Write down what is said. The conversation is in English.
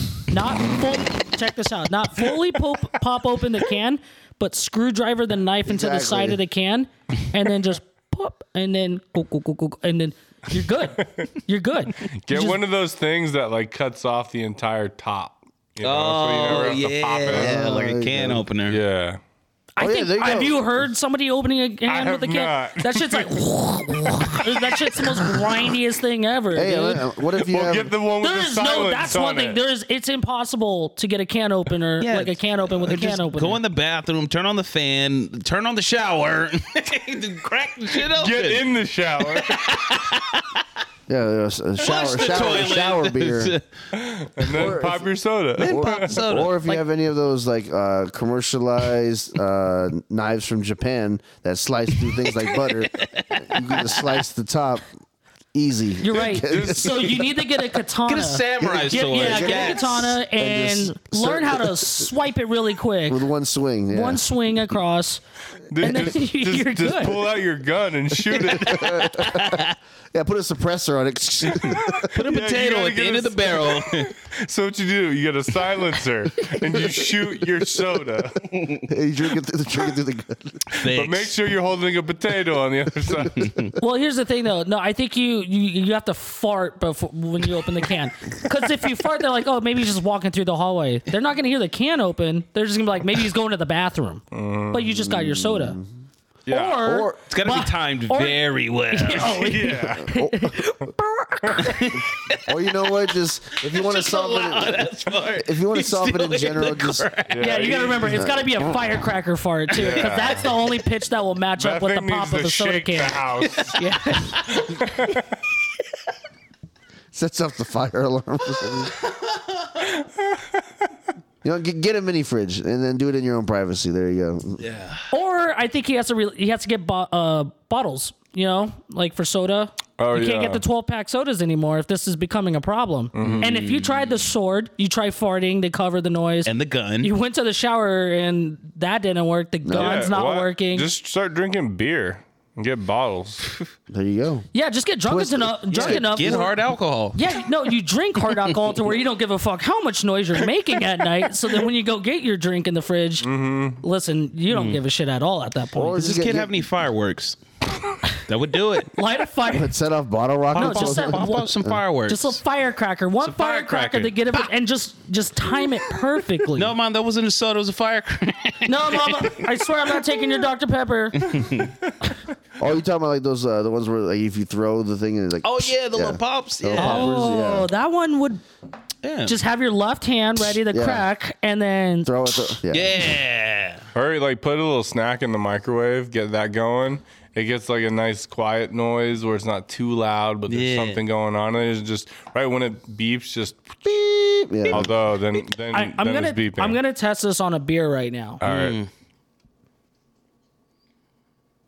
Not full, check this out. Not fully pop, pop open the can, but screwdriver the knife into the side Exactly. of the can, and then just pop, and then go, go, go, go, go, and then you're good. You're good. Get Just- one of those things that like cuts off the entire top. You know, so you never Oh, have to pop it. yeah, like a uh, can opener. Yeah. I Oh, yeah, think there you have go. you heard somebody opening a can have with a can? not. That shit's like that shit's the most grindiest thing ever, hey, dude. uh, what if you Well, have? get the one with There the is silence no. That's on one thing. it. There is. It's impossible to get a can opener Yeah, like a can open with a Just can opener. go in the bathroom, turn on the fan, turn on the shower, crack the shit open. Get in the shower. yeah, a, s- a Flush shower, the shower, toilet. shower beer. and then pop your soda. Pop soda. Or if you have any of those like uh, commercialized uh, knives from Japan that slice through things like butter, you can just slice the top easy. You're right. so you need to get a katana. Get a samurai Get- sword. yeah, get a yes. katana and, And just- learn how to swipe it really quick. with one swing. Yeah. One swing across. Dude, then just, you're just- just good. pull out your gun and shoot it. yeah, put a suppressor on it. Put a Yeah, you potato gotta at the get end a of the s- barrel. so what you do? You get a silencer and you shoot your soda, you drink it through the drink it through the gun. but make sure you're holding a potato on the other side. Well, here's the thing though. No, I think you you, you have to fart before when you open the can. Because if you fart, they're like, oh, maybe he's just walking through the hallway. They're not gonna hear the can open. They're just gonna be like, maybe he's going to the bathroom. But you just got your soda. Yeah. Or, Or It's gotta be But- timed or- very well. Oh, Yeah. or you know what? Just if you want to soften it, That's far. if you want to He's soften still it in in general, the just yeah, you gotta remember, it's gotta be a firecracker fart too, because that's the only pitch that will match up That with the thing needs pop of to the soda shake the can. house. Yeah. sets off the fire alarm. or something. you know, get, get a mini fridge and then do it in your own privacy. There you go. Or I think he has to re- he has to get bo- uh, bottles, you know, like for soda. Oh, you can't yeah. get the 12 pack sodas anymore if this is becoming a problem. And if you tried the sword, you try farting to cover the noise. And the gun. you went to the shower and that didn't work. The gun's Yeah, not why- working. Just start drinking beer and get bottles. There you go. yeah, just get drunk Twist it. enough. Drunk Get- enough. Get where- hard alcohol. Yeah, no, you drink hard alcohol to where you don't give a fuck how much noise you're making at night. So then when you go get your drink in the fridge, listen, you don't give a shit at all at that point. Or Does this just kid get- have any fireworks? that would do it. Light a fire. But set off bottle rockets. just set- Pop up some fireworks. Just a firecracker, one firecracker firecracker. to get it, and just just time it perfectly. no, man, that wasn't a soda. It was a firecracker. no, mama, I swear I'm not taking your Dr Pepper. oh, you talking about like those uh, the ones where like if you throw the thing and it's like Oh yeah, the little pops. little Yeah. pop. Poppers, Oh, yeah. that one would yeah. just have your left hand ready to Yeah. crack, and then throw it. Throw, yeah. yeah. Hurry, like put a little snack in the microwave, get that going. It gets like a nice quiet noise where it's not too loud, but there's Yeah. something going on. And it's just right when it beeps, just Beep. Yeah. although then then, I, I'm then gonna it's beeping. I'm gonna test this on a beer right now. All right.